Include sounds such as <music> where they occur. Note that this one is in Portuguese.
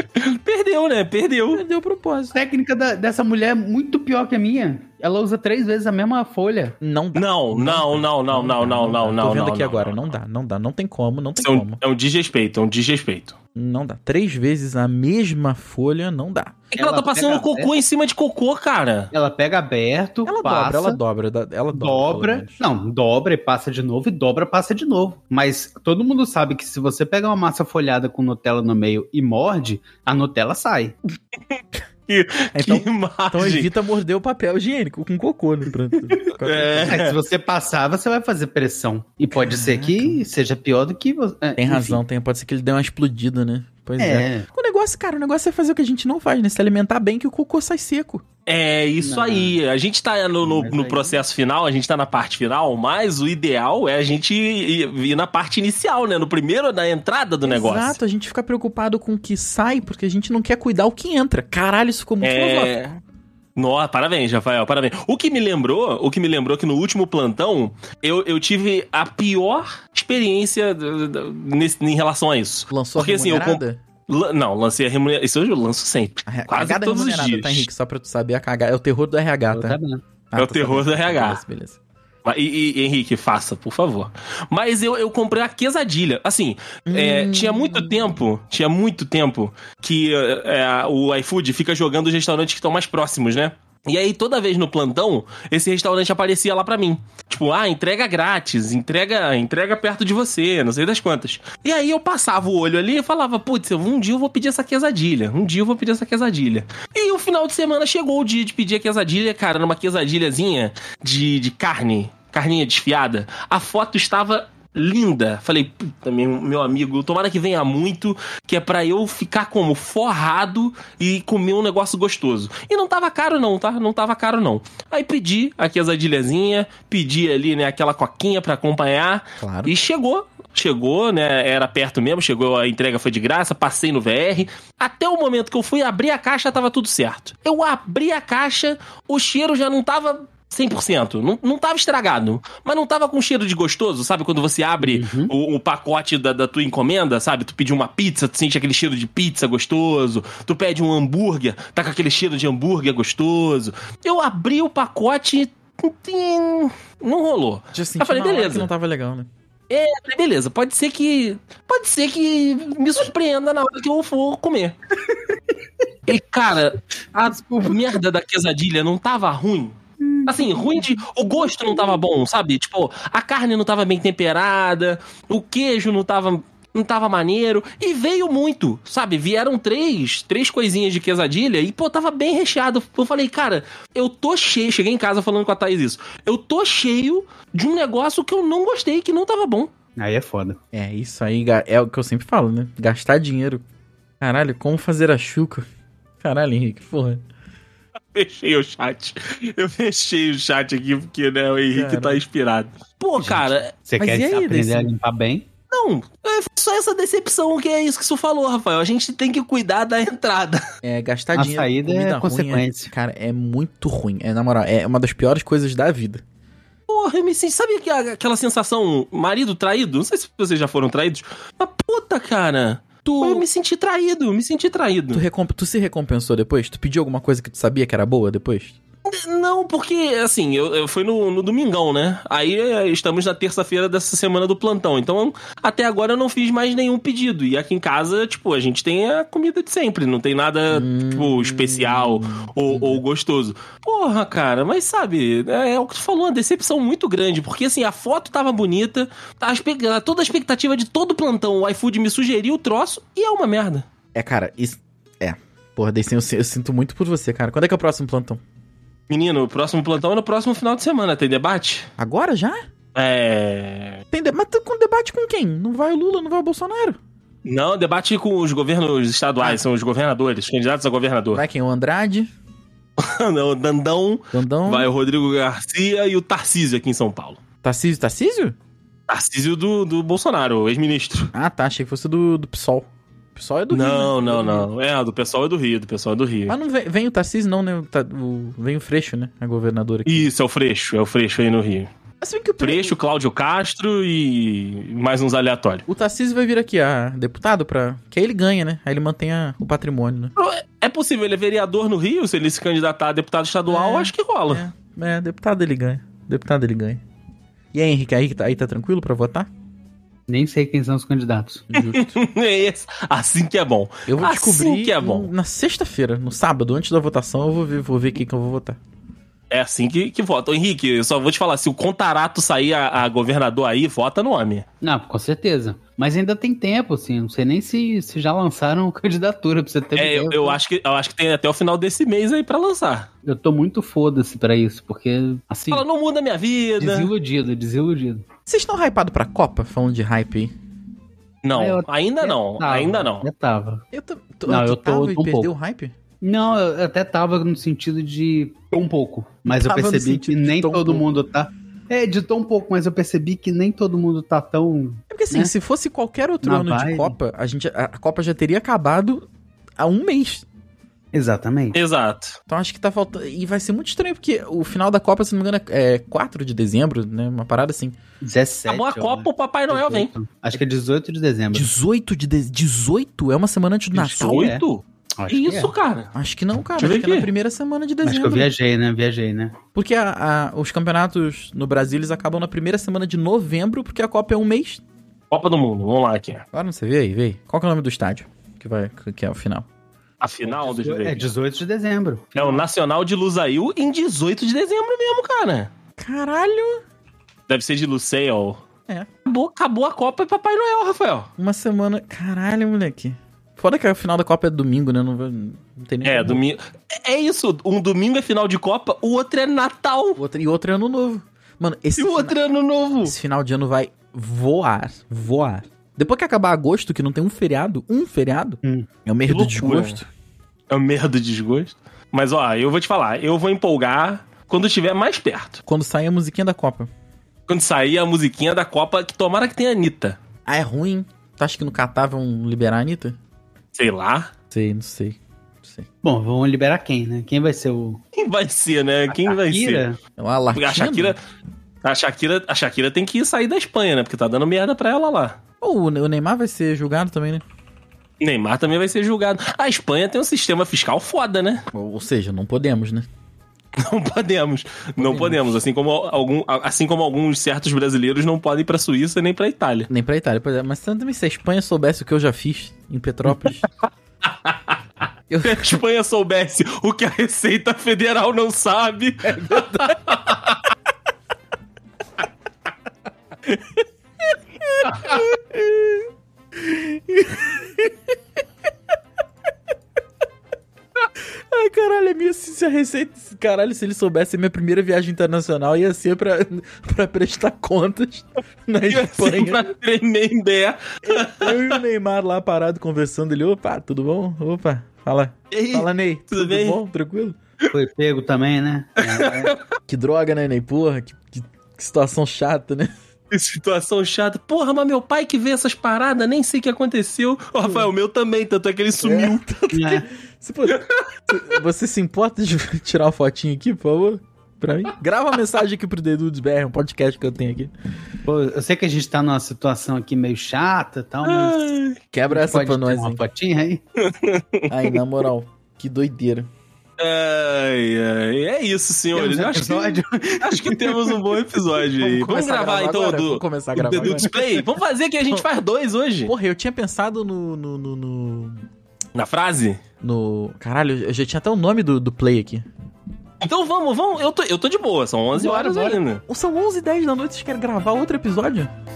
Perdeu, né? Perdeu. Perdeu o propósito. A técnica da- dessa mulher é muito pior que a minha. Ela usa três vezes a mesma folha. Não dá. Não, não, não, não, não, não, dá, não, não. Tô vendo não, aqui não, agora, não. não dá, não dá, não tem como, não tem Isso é um, como. é um desrespeito, é um desrespeito. Não dá. Três vezes a mesma folha, não dá. É que ela, Ela tá passando pega- cocô em cima de cocô, cara. Ela pega aberto, Ela passa, dobra, ela dobra, da- ela dobra. pelo dobra, menos. não, dobra e passa de novo, e dobra, passa de novo. Mas todo mundo sabe que se você pega uma massa folhada com Nutella no meio e morde, a Nutella sai. Que, Então- que <laughs> imagem. Então evita morder o papel higiênico com cocô, né? Pra- pra- É. É, se você passar, você vai fazer pressão. E pode ser que seja pior do que você. é, Tem enfim. razão, tem, pode ser que ele dê uma explodida, né? Pois é. É. O negócio, cara, o negócio é fazer o que a gente não faz, né? Se alimentar bem que o cocô sai seco. É isso Não. aí. A gente tá no, no- Mas no aí- processo final, a gente tá na parte final, mas o ideal é a gente ir, ir na parte inicial, né? No primeiro, na entrada do negócio. Exato, a gente fica preocupado com o que sai, porque a gente não quer cuidar o que entra. Caralho, isso ficou muito filosófico. É. Nossa, parabéns, Rafael, parabéns. O que me lembrou, o que me lembrou que no último plantão eu, eu tive a pior experiência d- d- nesse- em relação a isso. Lançou Porque, a assim, eu remunerada? Lan- não, lancei a remuneração. Isso eu lanço sempre. A re- Quase cagada todos os remunerada, dias. tá, Henrique? Só pra tu saber, a cagada. É o terror do RH, tá? Tá bom. Ah, É o tô terror sabendo. do RH. Beleza, beleza. Mas- E, e- Henrique, faça, por favor. Mas eu, eu comprei a quesadilha. Assim, é, Hum. tinha muito tempo, tinha muito tempo que é, é, o iFood fica jogando os restaurantes que estão mais próximos, né? E aí, toda vez no plantão, esse restaurante aparecia lá pra mim. Tipo, ah, entrega grátis, entrega entrega perto de você, não sei das quantas. E aí eu passava o olho ali e falava, putz, eu- um dia eu vou pedir essa quesadilha, um dia eu vou pedir essa quesadilha. E o final de semana chegou o dia de pedir a quesadilha, cara, numa quesadilhazinha de, de carne, carninha desfiada. A foto estava linda. Falei, puta, meu, meu amigo, tomara que venha muito, que é pra eu ficar como forrado e comer um negócio gostoso. E não tava caro não, tá? Não tava caro não. Aí pedi a quesadilhazinha, pedi ali, né, aquela coquinha pra acompanhar. Claro. E chegou, chegou, né? Era perto mesmo, chegou, a entrega foi de graça, passei no VR. Até o momento que eu fui abrir a caixa, tava tudo certo. Eu abri a caixa, o cheiro já não tava 100%. Não, não tava estragado, mas não tava com cheiro de gostoso, sabe? Quando você abre o, o pacote da, da tua encomenda, sabe? Tu pediu uma pizza, tu sente aquele cheiro de pizza gostoso. Tu pede um hambúrguer, tá com aquele cheiro de hambúrguer gostoso. Eu abri o pacote. tim, Não rolou. Já senti Eu falei, na hora beleza. que não tava legal, né? É, falei, beleza, pode ser que. Pode ser que me surpreenda na hora que eu for comer. E, cara, a merda da quesadilha não tava ruim. Assim, ruim de. O gosto não tava bom, sabe? Tipo, a carne não tava bem temperada, o queijo não tava. Não tava maneiro. E veio muito, sabe? Vieram três, três coisinhas de quesadilha e, pô, tava bem recheado. Eu falei, cara, eu tô cheio. Cheguei em casa falando com a Thaís isso. Eu tô cheio de um negócio que eu não gostei, que não tava bom. Aí é foda. É, isso aí ga- é o que eu sempre falo, né? Gastar dinheiro. Caralho, como fazer a chuca? Caralho, Henrique, porra. <laughs> Fechei o chat. Eu fechei o chat aqui porque, né, o Henrique Cara. tá inspirado. Pô, cara, Você Mas quer e aí, aprender desse- a limpar bem? não. É só essa decepção que é isso que você falou, Rafael. A gente tem que cuidar da entrada. <laughs> É, gastar A dinheiro. com saída comida é ruim consequência. cara, é muito ruim. É, na moral, é uma das piores coisas da vida. Porra, eu me sinto. Sabe aqua- aquela sensação marido traído? Não sei se vocês já foram traídos. Mas puta, cara. Eu Tu, me senti traído, eu me senti traído. tu, recomp- tu se recompensou depois? Tu pediu alguma coisa que tu sabia que era boa depois? Não, porque, assim, eu, eu fui no, no domingão, né? Aí eh, estamos na terça-feira dessa semana do plantão. Então, até agora eu não fiz mais nenhum pedido. E aqui em casa, tipo, a gente tem a comida de sempre. Não tem nada, tipo, especial ou, ou gostoso. Porra, cara, mas sabe, é, é o que tu falou, uma decepção muito grande. Porque, assim, a foto tava bonita, tá a expect- toda a expectativa de todo o plantão. O iFood me sugeriu o troço e é uma merda. É, cara, isso. É. Porra, Deicen, eu, si- eu sinto muito por você, cara. Quando é que é o próximo plantão? Menino, o próximo plantão é no próximo final de semana. Tem debate? Agora já? É. Tem de- Mas tu- com debate com quem? Não vai o Lula, não vai o Bolsonaro. Não, debate com os governos estaduais, são os governadores, candidatos a governador. Vai quem? O Andrade, <laughs> Não, o Dandão, Dandão. vai o Rodrigo Garcia e o Tarcísio aqui em São Paulo. Tarcísio, Tarcísio? Tarcísio do, do Bolsonaro, o ex-ministro. Ah, tá. Achei que fosse do, do PSOL. O PSOL é do Rio, né? Não, não, Do Rio. não. É, do pessoal é do Rio, do pessoal é do Rio. Mas não vem, vem o Tarcísio, não, né? O Ta- o- vem o Freixo, né? A governadora aqui. Isso, é o Freixo, é o Freixo aí no Rio. Mas se bem que o, Freixo, Cláudio Castro e mais uns aleatórios. o Tarcísio vai vir aqui a deputado pra. Que aí ele ganha, né? Aí ele mantém a- o patrimônio, né? É possível, ele é vereador no Rio, se ele se candidatar a deputado estadual, É, acho que rola. É, é, deputado ele ganha. Deputado ele ganha. E aí, Henrique, aí, tá- aí tá tranquilo pra votar? Nem sei quem são os candidatos. É <laughs> esse- assim que é bom. Eu vou Ah, Assim descobrir que é bom. na sexta-feira, no sábado, antes da votação, eu vou ver, vou ver quem que eu vou votar. É assim que, que vota. Ô, Henrique, eu só vou te falar, se o Contarato sair a, a governador aí, vota no homem. Não, com certeza. Mas ainda tem tempo, assim. Não sei nem se, se já lançaram <laughs> candidatura pra você ter. É, eu, eu acho que, eu acho que tem até o final desse mês aí pra lançar. Eu tô muito foda-se pra isso, porque, assim, Fala, não muda a minha vida. desiludido, desiludido. Vocês estão hypados pra Copa? Falando de hype aí. Não, Ah, eu ainda até não, tava, ainda não. até tava. Eu tô, Não, eu tô- tava tô e um pouco. perdeu o hype? Não, eu até tava no sentido de um pouco, mas eu Tava no percebi que sentido de nem tão todo pouco. mundo tá. É, de tão pouco, mas eu percebi que nem todo mundo tá tão. É porque assim, Né? se fosse qualquer outro Na ano de vibe. Copa, a, gente, a, a Copa já teria acabado há um mês. Exatamente. Exato. Então acho que tá faltando. E vai ser muito estranho, porque o final da Copa, se não me engano, é é 4 de dezembro, né? Uma parada assim. 17. Acabou a eu Copa, o Papai acho. Noel vem. 18. Acho que é 18 de dezembro. 18 de, de 18? É uma semana antes do Natal? 18? Oito? Acho que Isso, é. cara. Acho que não, cara. Deixa eu ver Acho que é na aqui. primeira semana de Acho que dezembro. eu viajei, né? Viajei, né? Porque a- a- os campeonatos no Brasil eles acabam na primeira semana de novembro, porque a Copa é um mês. Copa do Mundo, vamos lá aqui. Agora não sei, vê aí, vê aí. Qual que é o nome do estádio que, vai, que é o final? A final, deixa eu ver. É aqui. 18 de dezembro. É o Nacional de Lusail em 18 de dezembro mesmo, cara. Caralho! Deve ser de Lusail. É. Acabou, acabou a Copa e Papai Noel, Rafael. Uma semana. Caralho, moleque. Foda que o final da Copa é domingo, né? Não, vai- não tem nem. É, como. domingo. É isso, um domingo é final de Copa, o outro é Natal. Outra- e outro é ano novo. Mano, esse, E o fina- outro é ano novo. esse final de ano vai voar. Voar. Depois que acabar agosto, que não tem um feriado, um feriado, Hum. é o mês do Loucura. desgosto. É uma merda de desgosto. Mas ó, eu vou te falar, eu vou empolgar quando estiver mais perto. Quando sai a musiquinha da Copa. Quando sair a musiquinha da Copa, que tomara que tenha a Anitta. Ah, é ruim. Tu acha que no Catar vão liberar a Anitta? Sei lá. Sei, não sei. Não sei. Bom, vão liberar quem, né? Quem vai ser o. Quem vai ser, né? Quem vai ser? Shakira? É uma Porque a latina. Shakira, a Shakira. A Shakira tem que sair da Espanha, né? Porque tá dando merda pra ela lá. Ou o Neymar vai ser julgado também, né? Neymar também vai ser julgado. A Espanha tem um sistema fiscal foda, né? Ou, ou seja, não podemos, né? <laughs> Não podemos. Não podemos. Assim como, algum, assim como alguns certos brasileiros não podem ir pra Suíça nem pra Itália. <laughs> Nem pra Itália, pois é. Mas também se a Espanha soubesse o que eu já fiz <laughs> em Petrópolis. eu... Se a Espanha soubesse o que a Receita Federal não sabe. É, Ai, caralho, a minha se a receita. se- Caralho, se ele soubesse, a minha primeira viagem internacional ia ser pra, <laughs> pra prestar contas na <laughs> Ia ser Espanha. uma tremenda. Eu e o Neymar lá parado conversando ele, opa, tudo bom? Opa, fala. Ei, Fala, Ney. tudo bem? bom? Tranquilo? Foi pego <laughs> também, né? É, Que droga, né, Ney? Porra, que, que- que situação chata, né? Que situação chata. Porra, mas meu pai que vê essas paradas, nem sei o que aconteceu. Ô, Rafael, Hum. o meu também, tanto é que ele sumiu. né? Você, pode- você se importa de <laughs> tirar uma fotinho aqui, por favor? Pra mim? Grava uma mensagem aqui pro Dedudes BR, um podcast que eu tenho aqui. Pô, eu sei que a gente tá numa situação aqui meio chata e tal, mas. Ai, Quebra essa pode pra ter nós, uma hein? fotinha aí? Aí, na moral, que doideira. ai, ai. É isso, senhores. Temos um Eu acho, episódio. que, acho que temos um bom episódio aí. Vamos, começar a gravar então agora? do, Vamos começar a do gravar Dedo agora? Display? Vamos fazer que a gente faz dois hoje. Porra, eu tinha pensado no... no, no, no... Na frase? no- Caralho, eu já tinha até o nome do, do play aqui. Então vamos, vamos. Eu tô, eu tô de boa, são 11 Bora, horas bora. ainda. São 11h10 da noite, vocês querem gravar outro <laughs> episódio?